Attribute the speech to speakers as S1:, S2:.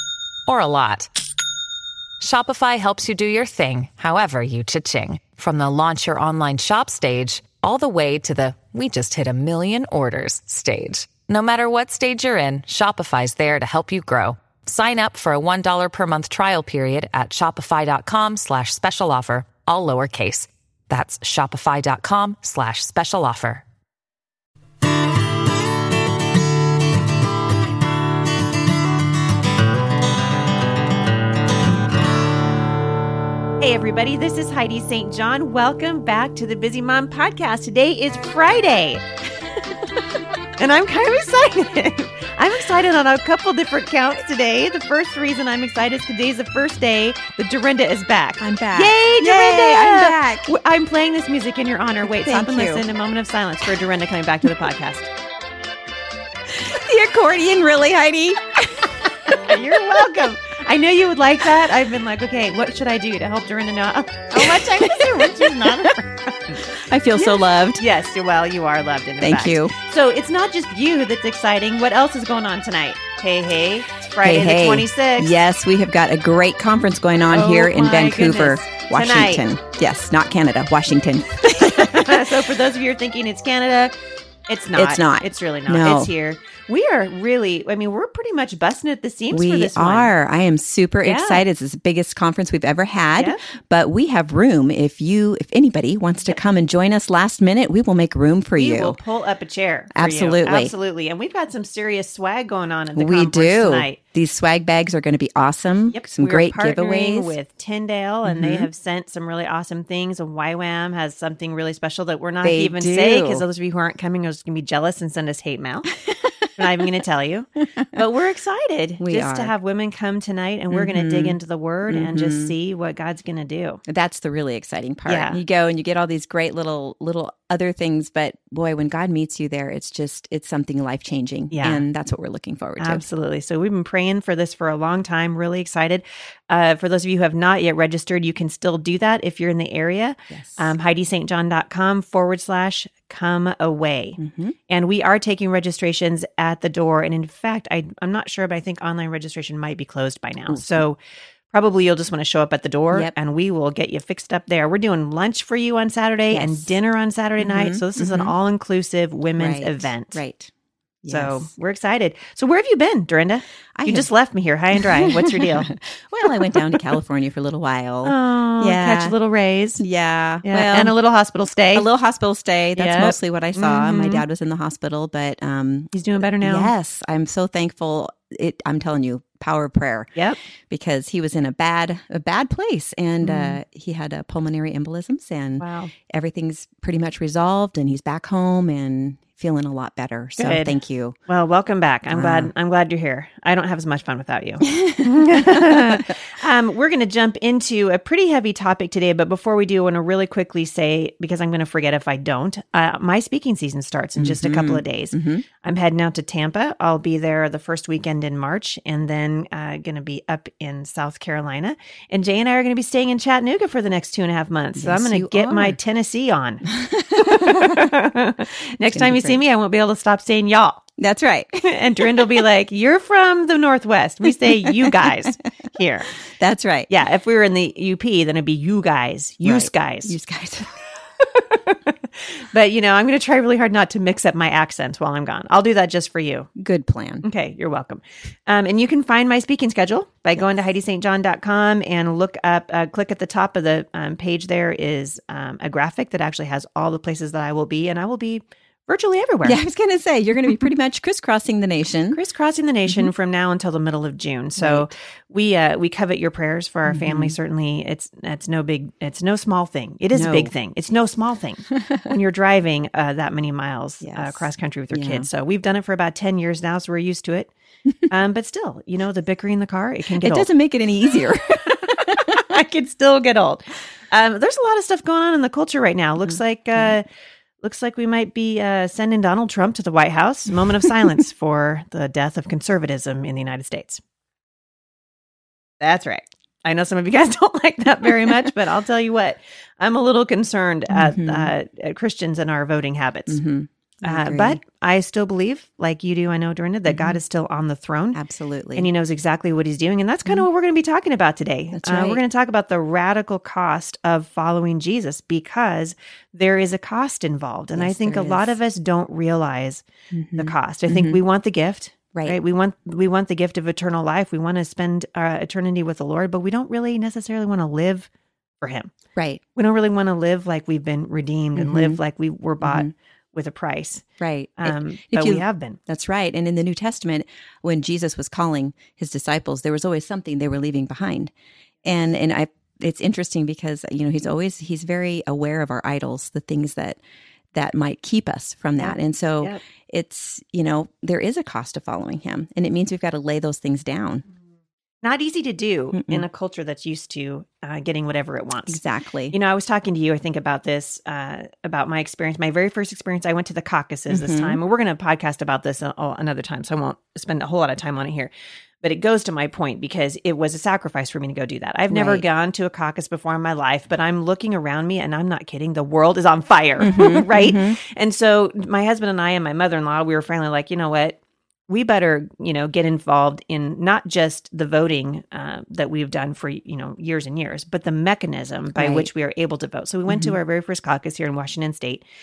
S1: or a lot, Shopify helps you do your thing, however you cha-ching. From the launch your online shop stage, all the way to the we just hit a million orders stage. No matter what stage you're in, Shopify's there to help you grow. Sign up for a $1 per month trial period at shopify.com slash special offer, all lowercase. That's shopify.com slash special offer.
S2: Everybody, this is Heidi St. John. Welcome back to the Busy Mom Podcast. Today is Friday, and I'm kind of excited. I'm excited on a couple different counts today. The first reason I'm excited is today's the first day that Dorinda is back.
S3: I'm back.
S2: Yay, Dorinda!
S3: Yay, I'm back.
S2: I'm playing this music in your honor. Wait,
S3: Thank
S2: stop and
S3: you.
S2: listen. A moment of silence for Dorinda coming back to the podcast.
S3: The accordion, really, Heidi?
S2: You're welcome. I knew you would like that. I've been like, okay, what should I do to help Dorinda know how much I miss her when she's not around?
S3: I feel so loved.
S2: Yes, well, you are loved. In
S3: Thank
S2: fact.
S3: you.
S2: So it's not just you that's exciting. What else is going on tonight? Hey, hey, it's Friday
S3: hey, hey.
S2: the 26th.
S3: Yes, we have got a great conference going on
S2: Oh
S3: here in Vancouver,
S2: goodness.
S3: Washington. Yes, not Canada, Washington.
S2: so for those of you who are thinking it's Canada, it's not.
S3: It's not.
S2: It's really not.
S3: No.
S2: It's here. We are really, I mean, we're pretty much busting at the seams for
S3: we
S2: this one.
S3: are. I am super
S2: Yeah.
S3: excited. It's the biggest conference we've ever had.
S2: Yeah.
S3: But we have room. If you, if anybody wants to come and join us last minute, we will make room for you.
S2: We'll pull up a chair. for you.
S3: Absolutely.
S2: Absolutely. And we've got some serious swag going on in the
S3: we
S2: conference
S3: do.
S2: tonight.
S3: These swag bags are going to be awesome.
S2: Yep,
S3: Some
S2: we
S3: great giveaways.
S2: with Tyndale, and they
S3: Mhm.
S2: have sent some really awesome things. And YWAM has something really special that we're not
S3: They
S2: even
S3: do.
S2: because those of you who aren't coming are just going to be jealous and send us hate mail. I'm not even going to tell you, but we're excited
S3: We
S2: just to have women come tonight, and we're going to dig into the Word and just
S3: Mhm.
S2: see what God's going to do.
S3: That's the really exciting part.
S2: Yeah.
S3: You go and you get all these great little little other things, but boy, when God meets you there, it's just it's something life changing.
S2: Yeah.
S3: and that's what we're looking forward to.
S2: Absolutely. So we've been praying for this for a long time. Really excited. Uh, for those of you who have not yet registered, you can still do that if you're in the area.
S3: Yes.
S2: Um, HeidiSt.John.com forward slash come away.
S3: Mhm.
S2: And we are taking registrations at the door. And in fact, I, I'm not sure, but I think online registration might be closed by now.
S3: Ooh.
S2: So probably you'll just want to show up at the door
S3: Yep.
S2: and we will get you fixed up there. We're doing lunch for you on Saturday and dinner on Saturday night.
S3: Mhm,
S2: So this is an
S3: mhm.
S2: all inclusive women's
S3: Right,
S2: event.
S3: Right.
S2: So we're excited. So where have you been, Dorinda?
S3: I
S2: you
S3: have-
S2: just left me here high and dry. What's your deal?
S3: well, I went down to California for a little while.
S2: Oh,
S3: Yeah.
S2: catch a little rays.
S3: yeah.
S2: Yeah.
S3: Well,
S2: and a little hospital stay.
S3: a little hospital stay. That's
S2: Yep.
S3: mostly what I saw. My
S2: Mhm.
S3: dad was in the hospital, but um,
S2: He's doing better now.
S3: yes, I'm so thankful. It, I'm telling you, power of prayer.
S2: Yep.
S3: because he was in a bad a bad place and
S2: Mhm.
S3: uh, he had a pulmonary embolisms and
S2: Wow.
S3: everything's pretty much resolved and he's back home and feeling a lot better. So
S2: Good.
S3: thank you.
S2: Well, welcome back. I'm
S3: Wow.
S2: glad. I'm glad you're here. I don't have as much fun without you. um, we're going to jump into a pretty heavy topic today, but before we do, I want to really quickly say because I'm going to forget if I don't. Uh, my speaking season starts in just a couple of days.
S3: Mhm.
S2: I'm heading out to Tampa. I'll be there the first weekend in March, and then uh, going to be up in South Carolina. And Jay and I are going to be staying in Chattanooga for the next two and a half months. so I'm going to get my. Tennessee on. next time you see
S3: great.
S2: me, I won't be able to stop saying y'all.
S3: That's right.
S2: and Dorinda will be like, "You're from the Northwest. We say you guys here."
S3: That's right.
S2: Yeah, if we were in the UP, then it'd be you guys, you
S3: Right.
S2: guys.
S3: You guys.
S2: but you know, I'm going to try really hard not to mix up my accents while I'm gone. I'll do that just for you.
S3: Good plan.
S2: Okay, you're welcome. Um, and you can find my speaking schedule by going to HeidiSt.John.com and look up, uh, click at the top of the um, page. There is um, a graphic that actually has all the places that I will be, and I will be virtually everywhere.
S3: Yeah, I was going to say you're going to be pretty much crisscrossing the nation.
S2: crisscrossing the nation
S3: Mm-hmm.
S2: from now until the middle of June. So we uh, we covet your prayers for our family.
S3: Mm-hmm.
S2: Certainly, it's it's no big, it's no small thing. It is a big thing. It's no small thing when you're driving uh, that many miles uh,
S3: Yes.
S2: across country with your
S3: Yeah.
S2: kids. So we've done it for about ten years now, so we're used to it. um, but still, you know, the bickering in the car it can get
S3: It
S2: old.
S3: doesn't make it any easier.
S2: I could still get old. Um, there's a lot of stuff going on in the culture right now. Looks
S3: Mm-hmm.
S2: like uh, looks like we might be uh, sending Donald Trump to the White House. Moment of silence for the death of conservatism in the United States. That's right. I know some of you guys don't like that very much, but I'll tell you what, I'm a little concerned at,
S3: Mhm.
S2: uh, at Christians and our voting habits.
S3: Mhm. I
S2: Uh, but I still believe, like you do, I know, Dorinda, that
S3: Mhm.
S2: God is still on the throne.
S3: absolutely.
S2: And he knows exactly what he's doing. And that's kind of what we're going to be talking about today.
S3: That's
S2: Uh, we're going to talk about the radical cost of following Jesus because there is a cost involved. And I think a
S3: there
S2: lot of us don't realize the
S3: Mhm.
S2: cost. I think
S3: Mhm.
S2: we want the gift.
S3: Right.
S2: Right. We want we want the gift of eternal life. We want to spend uh, eternity with the Lord, but we don't really necessarily want to live for him.
S3: Right.
S2: We don't really want to live like we've been redeemed and
S3: Mhm.
S2: live like we were bought
S3: Mhm.
S2: With a price.
S3: Right.
S2: Um,
S3: if
S2: but
S3: you-
S2: we have been.
S3: That's right. And in the New Testament, when Jesus was calling his disciples, there was always something they were leaving behind. And and I it's interesting because you know he's always he's very aware of our idols, the things that that might keep us from that. And so
S2: Yep.
S3: it's you know there is a cost to following him, and it means we've got to lay those things down.
S2: Not easy to do
S3: Mm-mm.
S2: in a culture that's used to uh, getting whatever it wants.
S3: Exactly.
S2: You know, I was talking to you, I think, about this, uh, about my experience. My very first experience, I went to the caucuses this
S3: Mhm.
S2: time. And we're going to podcast about this uh, another time, so I won't spend a whole lot of time on it here. But it goes to my point because it was a sacrifice for me to go do that. I've never
S3: Right.
S2: gone to a caucus before in my life, but I'm looking around me and I'm not kidding. The world is on fire,
S3: Mhm,
S2: right?
S3: mhm.
S2: And so my husband and I and my mother in law, we were finally like, you know what? We better, you know, get involved in not just the voting uh, that we've done for, you know, years and years, but the mechanism by
S3: Right.
S2: which we are able to vote. So we went to
S3: Mhm.
S2: our very first caucus here in Washington State,